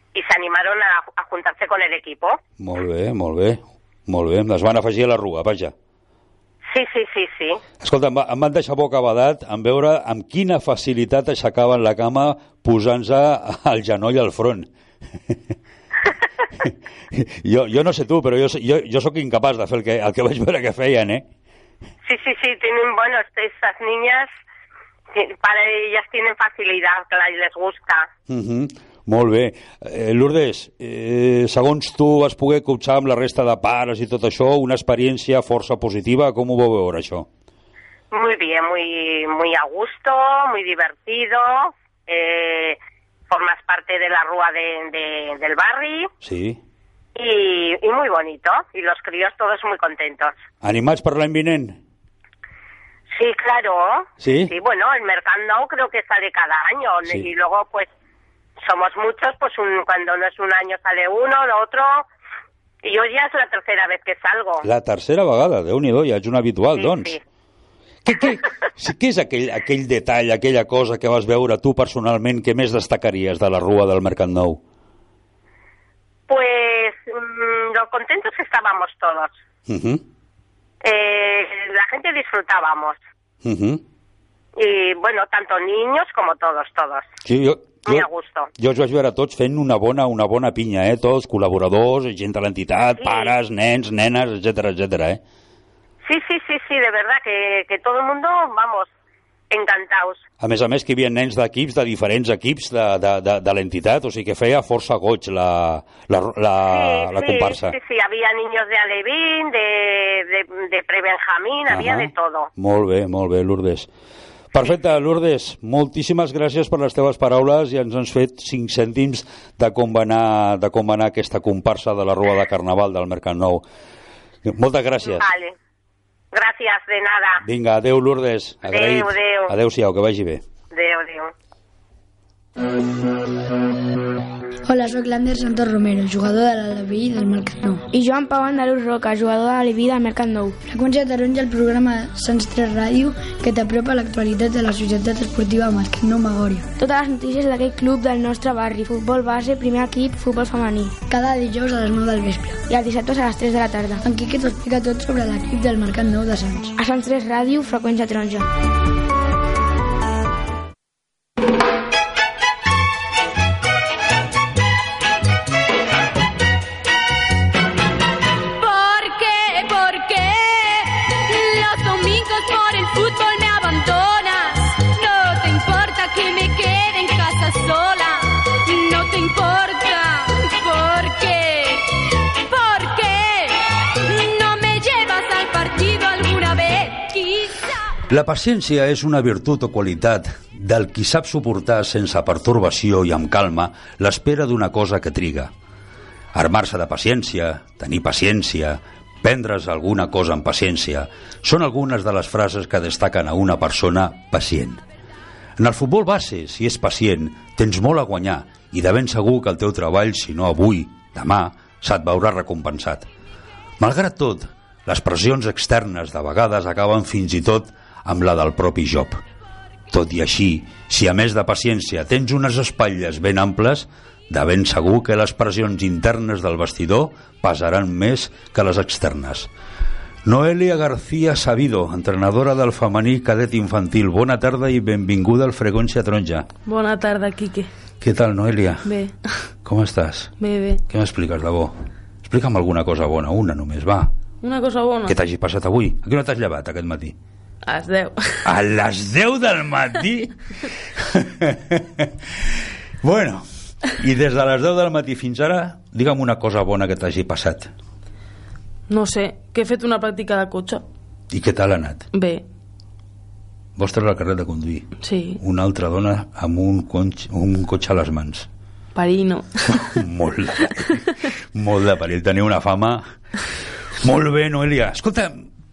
y se animaron a, a juntarse con el equipo. Molt bé, molt bé. Molt bé, les van afegir a la rua, vaja. Sí, sí, sí, sí. Escolta, em va- em van deixar bocabadat en veure amb quina facilitat aixecaven la cama posant-se el genoll al front. jo, jo no sé tu, però jo, s- jo, jo sóc incapaç de fer el que, el que vaig veure que feien, eh? Sí, sí, sí, tienen, bueno, est- estas niñas, ti- para ellas tienen facilidad, claro, y les gusta. Uh -huh. Molt bé. Eh, Lourdes, eh, segons tu vas poder cotxar amb la resta de pares i tot això, una experiència força positiva, com ho vau veure, això? Muy bien, muy, muy a gusto, muy divertido. eh, formas parte de la rúa de- de- del barrio. Sí. y, y muy bonito. Y los críos todos muy contentos. Animats per l'any vinent? Sí, claro. Sí. bueno, el mercado creo que sale cada año. Sí. Y luego, pues, somos muchos, pues un- cuando no es un año sale uno, lo otro. Y yo ya es la tercera vez que salgo. La tercera vegada, déu nhi ja ets un habitual, Sí, doncs. sí. Què, què, sí, què és aquell, aquell detall, aquella cosa que vas veure tu personalment que més destacaries de la rua del Mercat Nou? Pues mm, lo contentos que estábamos todos. Uh -huh. Eh, la gente disfrutábamos. Uh -huh. Y bueno, tanto niños como todos, todos. Sí, jo, Muy jo, a gusto. jo els vaig veure tots fent una bona, una bona pinya, eh? Tots, col·laboradors, gent de l'entitat, Sí. pares, nens, nenes, etc etc. eh? Sí, sí, sí, sí, de verdad que, que todo el mundo, vamos, encantados. A més a més, que hi havia nens d'equips, de diferents equips de, de, de, de l'entitat, o sigui que feia força goig la, la, la, sí, la sí, comparsa. Sí, sí, había niños de Alevín, de, de, de Prebenjamín, había Ahà. de todo. Molt bé, molt bé, Lourdes. Perfecte, Lourdes, moltíssimes gràcies per les teves paraules i ens has fet cinc cèntims de com va anar, de com va anar aquesta comparsa de la Rua de Carnaval del Mercat Nou. Moltes gràcies. Vale. Gracias, de nada. Vinga, adeu, Lourdes. Adéu, adéu. Adéu-siau, que vagi bé. Adéu, adéu. Hola, sóc l'Ander Santos Romero, jugador de l'Aleví del Mercat Nou. I Joan Pau Andalús Roca, jugador de l'Aliví del Mercat Nou. Freqüència taronja, el programa Sants 3 Ràdio, que t'apropa a l'actualitat de la societat esportiva Mercat Nou Magòria. Totes les notícies d'aquell club del nostre barri, futbol base, primer equip, futbol femení. Cada dijous a les 9 del vespre. I els dissabtes a les 3 de la tarda. En Quique t'explica tot sobre l'equip del Mercat Nou de Sants. A Sants 3 Ràdio, Freqüència Taronja. ¿Por qué? ¿Por qué? Los domingos por el fútbol me abandonas. No te importa que me quede en casa sola. No te importa. ¿Por qué? ¿Por qué? No me llevas al partido alguna vez. Quizá. La paciència és una virtut o qualitat del qui sap suportar sense pertorbació i amb calma l'espera d'una cosa que triga. Armar-se de paciència, tenir paciència, prendre's alguna cosa amb paciència, són algunes de les frases que destaquen a una persona pacient. En el futbol base, si és pacient, tens molt a guanyar i de ben segur que el teu treball, si no avui, demà, se't veurà recompensat. Malgrat tot, les pressions externes de vegades acaben fins i tot amb la del propi job. Tot i així, si a més de paciència tens unes espatlles ben amples, de ben segur que les pressions internes del vestidor pesaran més que les externes. Noelia García Sabido, entrenadora del femení cadet infantil. Bona tarda i benvinguda al Freqüència Taronja. Bona tarda, Quique. Què tal, Noelia? Bé, Com estàs? bé, bé. Què m'expliques de bo? Explica'm alguna cosa bona, una només, va. Una cosa bona. Què t'hagi passat avui? A quina hora t'has llevat aquest matí? A les 10. A les 10 del matí? bueno, i des de les 10 del matí fins ara, digue'm una cosa bona que t'hagi passat. No sé, que he fet una pràctica de cotxe. I què tal ha anat? Bé, Vostre al carrer de conduir. sí, Una altra dona amb un, conx, un cotxe a les mans. Parino. molt de, molt de perill. Teniu una fama... Molt bé, Noelia. Escolta,